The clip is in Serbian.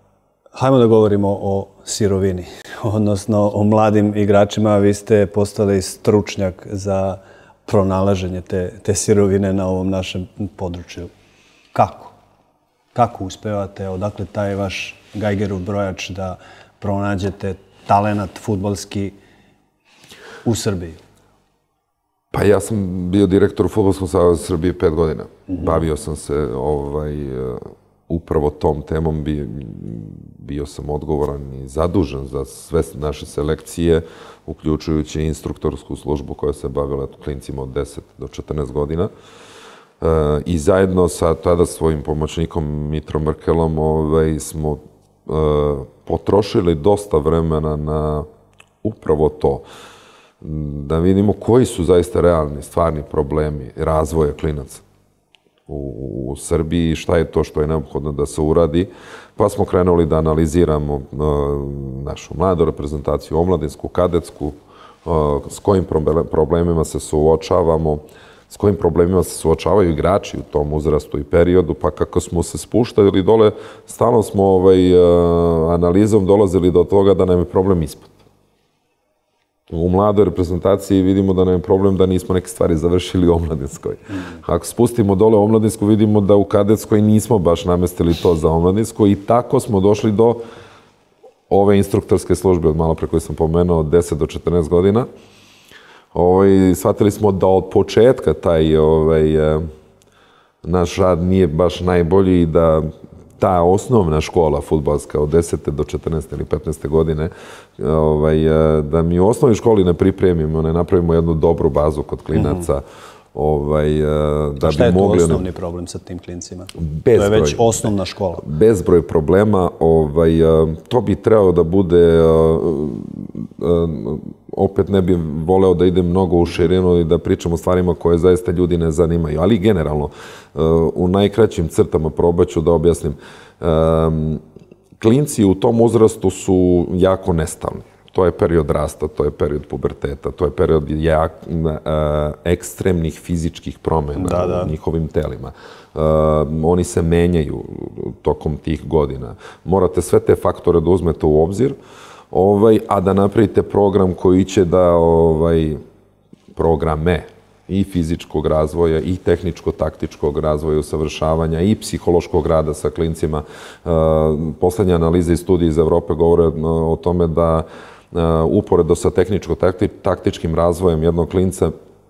hajmo da govorimo o sirovini, odnosno o mladim igračima. Vi ste postali stručnjak za pronalaženje te, te sirovine na ovom našem području. Kako? Kako uspevate? Odakle taj vaš Geigerov brojač da pronađete talenat futbalski u Srbiji? Pa ja sam bio direktor u Futbolskom savjezu Srbije pet godina. Mm -hmm. Bavio sam se ovaj, upravo tom temom. Bio, bio sam odgovoran i zadužen za sve naše selekcije, uključujući instruktorsku službu koja se bavila klincima od 10 do 14 godina. E, I zajedno sa tada svojim pomoćnikom Mitrom Mrkelom ovaj, smo e, potrošili dosta vremena na upravo to da vidimo koji su zaista realni, stvarni problemi razvoja klinaca u, u Srbiji, šta je to što je neophodno da se uradi, pa smo krenuli da analiziramo uh, našu mladu reprezentaciju, omladinsku, kadetsku, uh, s kojim problemima se suočavamo, s kojim problemima se suočavaju igrači u tom uzrastu i periodu, pa kako smo se spuštali dole, stalno smo ovaj, uh, analizom dolazili do toga da nam je problem ispod u mladoj reprezentaciji vidimo da nam je problem da nismo neke stvari završili u omladinskoj. Ako spustimo dole omladinsku, vidimo da u kadetskoj nismo baš namestili to za omladinsku i tako smo došli do ove instruktorske službe od malo pre koje sam pomenuo, od 10 do 14 godina. Ovaj, shvatili smo da od početka taj ovaj, eh, naš rad nije baš najbolji i da ta osnovna škola futbalska od 10. do 14. ili 15. godine, ovaj, e, da mi u osnovnoj školi ne pripremimo, ne napravimo jednu dobru bazu kod klinaca, mm -hmm. Ovaj, e, da Šta bi je tu mogli osnovni problem sa tim klincima? Bezbroj, to je već osnovna škola. Bezbroj problema. Ovaj, e, to bi trebalo da bude opet ne bih voleo da idem mnogo u širinu i da pričam o stvarima koje zaista ljudi ne zanimaju, ali generalno, u najkraćim crtama probaću da objasnim. Klinci u tom uzrastu su jako nestalni. To je period rasta, to je period puberteta, to je period jak, ekstremnih fizičkih promena da, da. u njihovim telima. oni se menjaju tokom tih godina. Morate sve te faktore da uzmete u obzir, ovaj, a da napravite program koji će da ovaj, programe i fizičkog razvoja i tehničko-taktičkog razvoja usavršavanja i psihološkog rada sa klincima. E, poslednje analize i studije iz Evrope govore o tome da uporedo sa tehničko-taktičkim razvojem jednog klinca